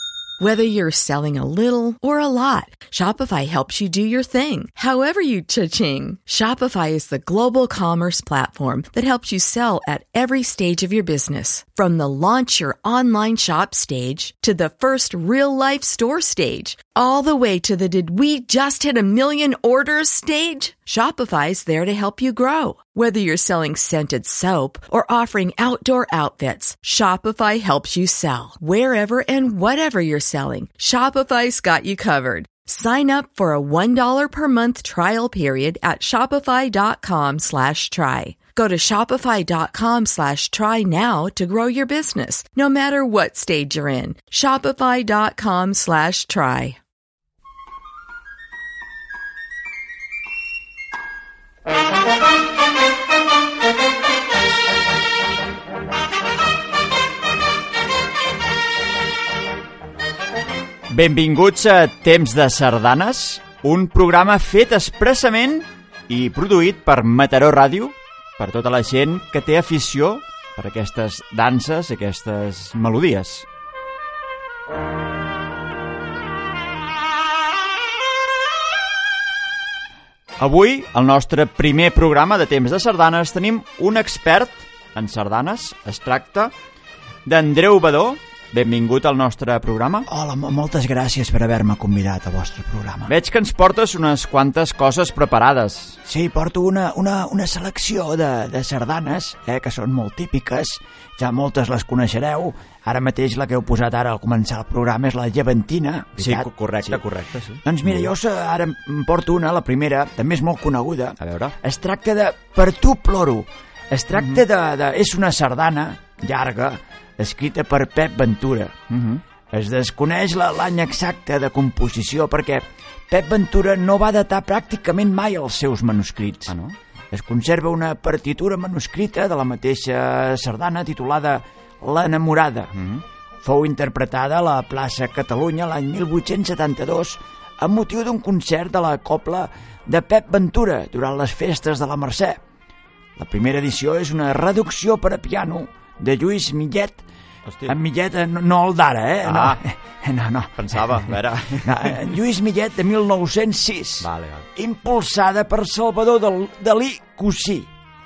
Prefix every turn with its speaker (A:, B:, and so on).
A: Whether you're selling a little or a lot, Shopify helps you do your thing, however you cha-ching. Shopify is the global commerce platform that helps you sell at every stage of your business. From the launch your online shop stage to the first real life store stage, all the way to the did we just hit a million orders stage? Shopify's there to help you grow. Whether you're selling scented soap or offering outdoor outfits, Shopify helps you sell. Wherever and whatever you're selling, Shopify's got you covered. Sign up for a $1 per month trial period at shopify.com slash try. Go to shopify.com slash try now to grow your business, no matter what stage you're in. Shopify.com slash try.
B: Benvinguts a Temps de Sardanes, un programa fet expressament i produït per Mataró Ràdio, per tota la gent que té afició per aquestes danses, aquestes melodies. Avui, al nostre primer programa de Temps de Sardanes, tenim un expert en sardanes. Es tracta d'Andreu Badó. Benvingut al nostre programa.
C: Hola, mo- moltes gràcies per haver-me convidat al vostre programa.
B: Veig que ens portes unes quantes coses preparades.
C: Sí, porto una, una, una selecció de, de sardanes, eh, que són molt típiques, ja moltes les coneixereu. Ara mateix la que heu posat ara al començar el programa és la llevantina. veritat?
B: correcte, sí.
C: Doncs mira, jo us, eh, ara em porto una, la primera, també és molt coneguda.
B: A veure.
C: Es tracta de Per tu ploro. Es tracta de, de... És una sardana llarga, escrita per Pep Ventura.
B: Uh -huh.
C: Es desconeix la- l'any exacte de composició perquè Pep Ventura no va datar pràcticament mai els seus manuscrits.
B: Ah, no?
C: Es conserva una partitura manuscrita de la mateixa sardana titulada L'enamorada.
B: Mhm.
C: Mm -hmm. Fou interpretada a la plaça Catalunya l'any 1872 amb motiu d'un concert de la copla de Pep Ventura durant les festes de la Mercè. La primera edició és una reducció per a piano de Lluís Millet,
B: Hosti.
C: en Millet, eh, no, no el d'ara, eh?
B: Ah.
C: No, no, no.
B: Pensava, a veure.
C: No, eh, Lluís Millet, de 1906.
B: Vale, vale.
C: Impulsada per Salvador Dal- Dalí Cossí,